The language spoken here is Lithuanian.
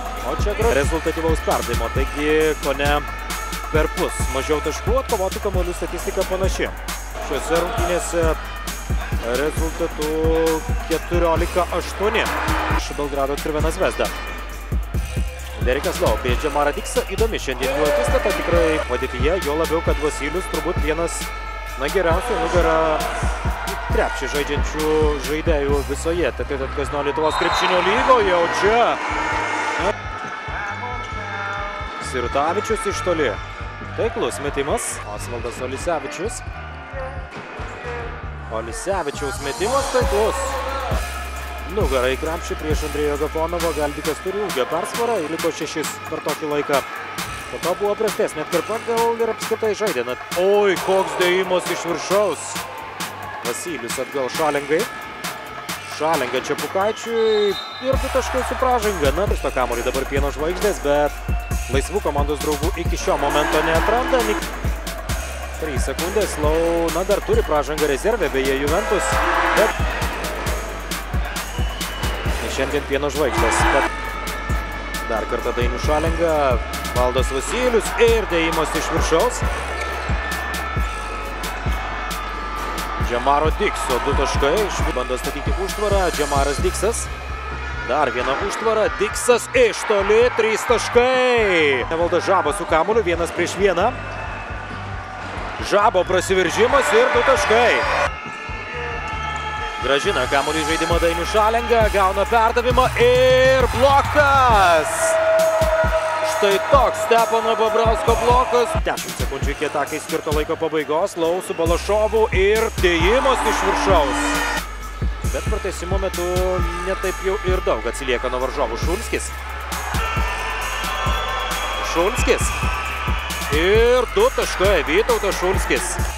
O čia rezultatyvaus perdavimo, taigi kone per pus mažiau taškų atkovotų kamolių statistika panaši. Šiuose rungtynėse rezultatu 14-8 iš Belgrado Trivenas Vesda. Derikas Lau bei Džamarą Diksą įdomi šiandien jų akistata tikrai padėtyje, jo labiau, kad Vasilius turbūt vienas na, geriausių nugarą krepšį žaidžiančių žaidėjų visoje. Kazino Lietuvos krepšinio lygoje, o čia... Na, Sirutavičius iš toli. Taiklus metimas. Osvaldas Olisevičius. Olisevičiaus metimas taiklus. Nugarą į krepšį prieš Andrėjo Gafonovo. Galdikas turi ūgio persvarą ir liko šešis per tokį laiką. Po to buvo prastesnė atkarpa, gal ir apskritai žaidė. Oi, koks dėjimas iš viršaus. Vasilijus atgal Šalingai. Šalinga Čiapukaičiui ir du taškai su pražanga. Na, prieš to kamolį dabar pieno žvaigždės, bet laisvų komandos draugų iki šio momento neatranda. 3 sekundės, Lau, na, dar turi pražangą rezervę, beje, Juventus. Bet šiandien pieno žvaigždės. Bet dar kartą Dainių Šalinga, Valdas Vasilijus ir dėjimas iš viršaus. Džemaro Dikso du taškai, bando statyti užtvarą, Džemaras Diksas. Dar viena užtvara, Diksas iš toli, trys taškai. Nevalda Žabo su kamuliu, vienas prieš vieną. Žabo prasiveržimas ir du taškai. Gražina kamuolį žaidimą Dainių Šalengą, gauna perdavimą ir blokas. Štai toks Stepono Babrausko blokas. 10 sekundžių iki atakai skirto laiko pabaigos. Lau su Balašovu ir dėjimas iš viršaus. Bet pratesimo metu netaip jau ir daug atsilieka nuo varžovų. Šulskis. Šulskis. Ir du taškai. Vytautas Šulskis.